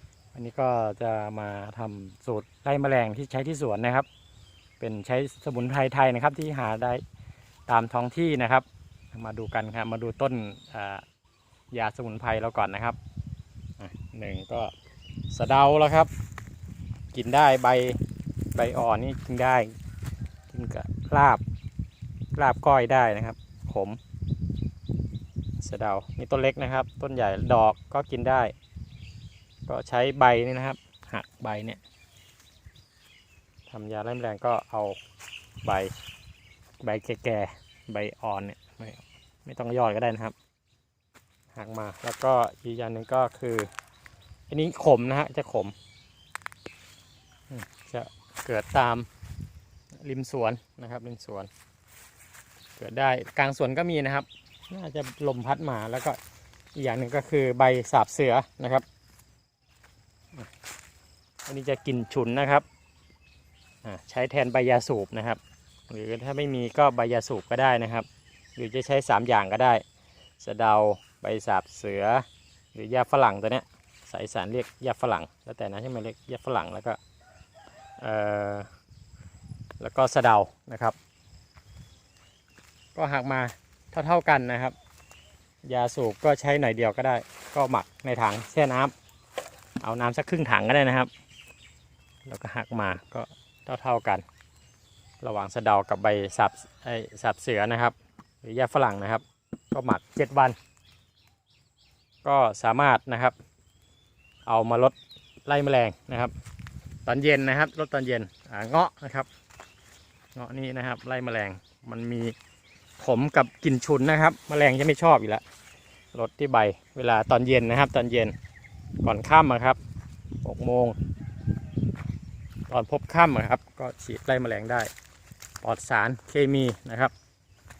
วันนี้ก็จะมาทำสูตรไล่แมลงที่ใช้ที่สวนนะครับ เป็นใช้สมุนไพรไทยนะครับ ที่หาได้ตามท้องที่นะครับ มาดูกันครับ มาดูต้นยาสมุนไพรเราก่อนนะครับหนึ่งก็สะเดาแล้วครับ กินได้ใบใบอ่อนนี่กินได้ กินกับลาบลาบก้อยได้นะครับขม สะเดานี่ต้นเล็กนะครับ ต้นใหญ่ดอกก็กินได้ ก็ใช้ใบนี่นะครับ หักใบเนี่ยทำยาไล่แมลงก็เอาใบใบแก่ๆใบอ่อนเนี่ยไม่ไม่ต้องยอดก็ได้นะครับ หักมาแล้วก็อีกอย่างหนึ่งก็คือ อันนี้ขมนะฮะจะขมอืมจะเกิดตามริมสวนนะครับริมสวน เกิดได้กลางสวนก็มีนะครับ น่าจะลมพัดมาแล้วก็อีกอย่างหนึ่งก็คือใบสาบเสือนะครับ อันนี้จะกลิ่นฉุนนะครับใช้แทนใบยาสูบนะครับ หรือถ้าไม่มีก็ใบยาสูบก็ได้นะครับ หรือจะใช้ 3 อย่างก็ได้สะเดาใบสาบเสือ หรือยาฝรั่งตัวเนี้ยสายสารเรียกยาฝรั่ง แล้วแต่นะใช่ไหมเรียกยาฝรั่งแล้วก็แล้วก็สะเดานะครับ ก็หักมา เท่าๆกันนะครับ ยาสูบก็ใช้หน่อยเดียวก็ได้ ก็หมักในถังแช่น้ำเอาน้ำสักครึ่งถังก็ได้นะครับ แล้วก็หักมาก็เท่าๆกัน ระหว่างสะเดากับใบสับไอสับเสือนะครับ หรือยาฝรั่งนะครับ ก็หมัก 7 วัน ก็สามารถนะครับ เอามาลดไล่แมลงนะครับตอนเย็นนะครับลดตอนเย็นอ่าเงาะนะครับ เงาะนี่นะครับไล่แมลงมันมี ขมกับกลิ่นฉุนนะครับแมลงจะไม่ชอบอยู่แล้วลดที่ใบเวลาตอนเย็นนะครับ ตอนเย็นก่อนค่ำอะครับ6โมงตอนพบค่ำอะครับ ก็ฉีดไล่แมลงได้ปลอดสารเคมีนะครับ